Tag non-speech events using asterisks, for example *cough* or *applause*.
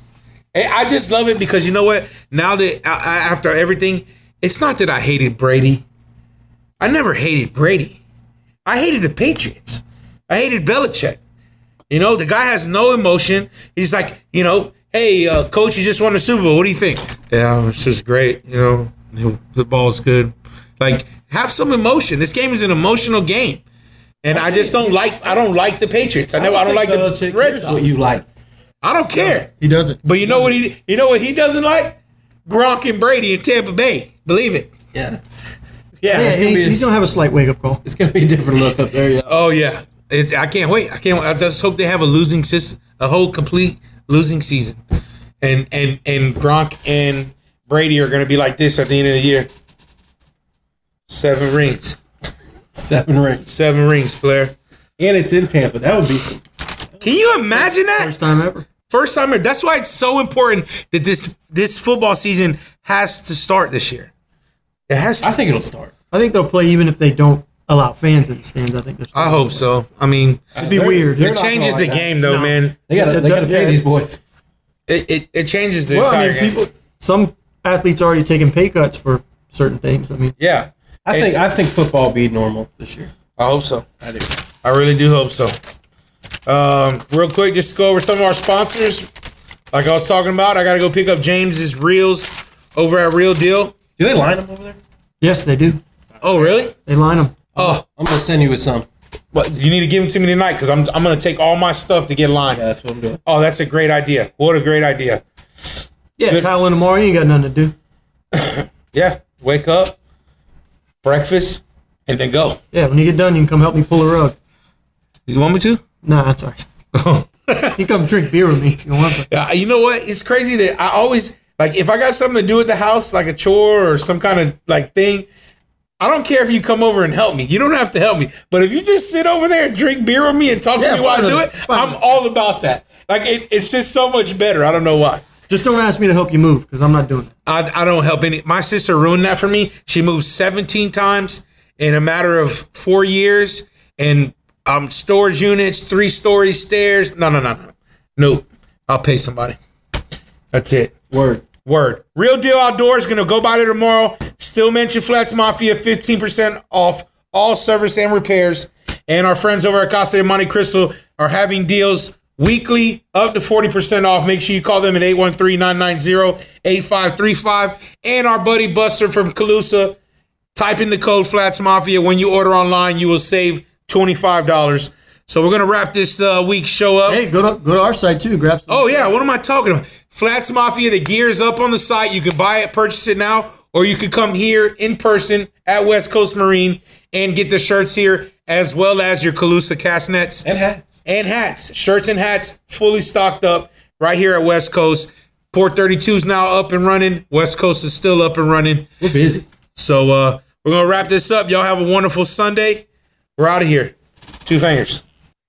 And I just love it because you know what? Now that I, I, after everything, it's not that I hated Brady. I never hated Brady. I hated the Patriots. I hated Belichick. You know, the guy has no emotion. He's like, you know, hey, uh, coach, you just won the Super Bowl. What do you think? Yeah, this is great. You know, the, the ball's good. Like, have some emotion. This game is an emotional game. And I just don't like. I don't like the Patriots. I know I don't like the Belichick Red cares Sox. uh, What you like? I don't care. He doesn't. But you know what he you know what he doesn't like? Gronk and Brady in Tampa Bay. Believe it. Yeah, Yeah. Yeah, it's gonna he's, be a- he's going to have a slight wake up call. it's gonna be a different look up there. Yeah. Oh yeah. It's, I can't wait. I can't. I just hope they have a losing system, a whole complete losing season, and and and Gronk and Brady are going to be like this at the end of the year. Seven rings, Seven rings, seven rings, Blair. and it's in Tampa. That would be Can you imagine that? First time ever. First time. ever. That's why it's so important that this this football season has to start this year. It has to. I think it'll start. I think they'll play even if they don't allow fans in the stands. I think I hope so. I mean, it'd be weird. they're it not gonna changes like the that. game though, No. man. They gotta, they gotta pay Yeah. these boys. It, it, it changes the well, I entire game. mean, people. Some athletes already taking pay cuts for certain things. I mean, yeah, I think I think football will be normal this year. I hope so. I do. I really do hope so. Um, real quick, just go over some of our sponsors. Like I was talking about, I gotta go pick up James's reels over at Real Deal. Do they line them over there? Yes, they do. Oh, really? They line them. Oh, I'm gonna send you with some. but you need to give them to me tonight because I'm I'm gonna take all my stuff to get lined. Yeah, that's what I'm doing. Oh, that's a great idea. What a great idea. Yeah, it's Halloween tomorrow. You ain't got nothing to do. Yeah, wake up, breakfast, and then go. Yeah, when you get done, you can come help me pull a rug. You want me to? Nah, that's all right. *laughs* you come drink beer with me if you want. but- Yeah, you know what? It's crazy that I always like if I got something to do at the house, like a chore or some kind of like thing. I don't care if you come over and help me. You don't have to help me, but if you just sit over there and drink beer with me and talk Yeah, to me while I fine do it, with it. Fine I'm with it. all about that. Like it, it's just so much better. I don't know why. Just don't ask me to help you move because I'm not doing it. I, I don't help any. My sister ruined that for me. She moved 17 times in a matter of four years, and um, storage units, three story stairs. No, no, no, no, nope. I'll pay somebody. That's it. Word. Word. Real deal outdoors. Gonna go by there tomorrow. Still mention Flex Mafia. 15% off all service and repairs. And our friends over at Casa de Monte Cristo are having deals weekly up to 40% off. Make sure you call them at 813-990-8535. And our buddy Buster from Calusa. Type in the code Flats Mafia. When you order online, you will save $25. So we're gonna wrap this uh, week's show up. Hey, go to go to our site too. Grab some. Oh yeah, what am I talking about? Flats Mafia, the gear is up on the site. You can buy it, purchase it now, or you can come here in person at West Coast Marine and get the shirts here, as well as your Calusa cast nets And hats. and hats, shirts and hats, fully stocked up right here at West Coast. Port 32 is now up and running. West Coast is still up and running. We're busy. So uh, we're gonna wrap this up. Y'all have a wonderful Sunday. We're out of here. Two fingers.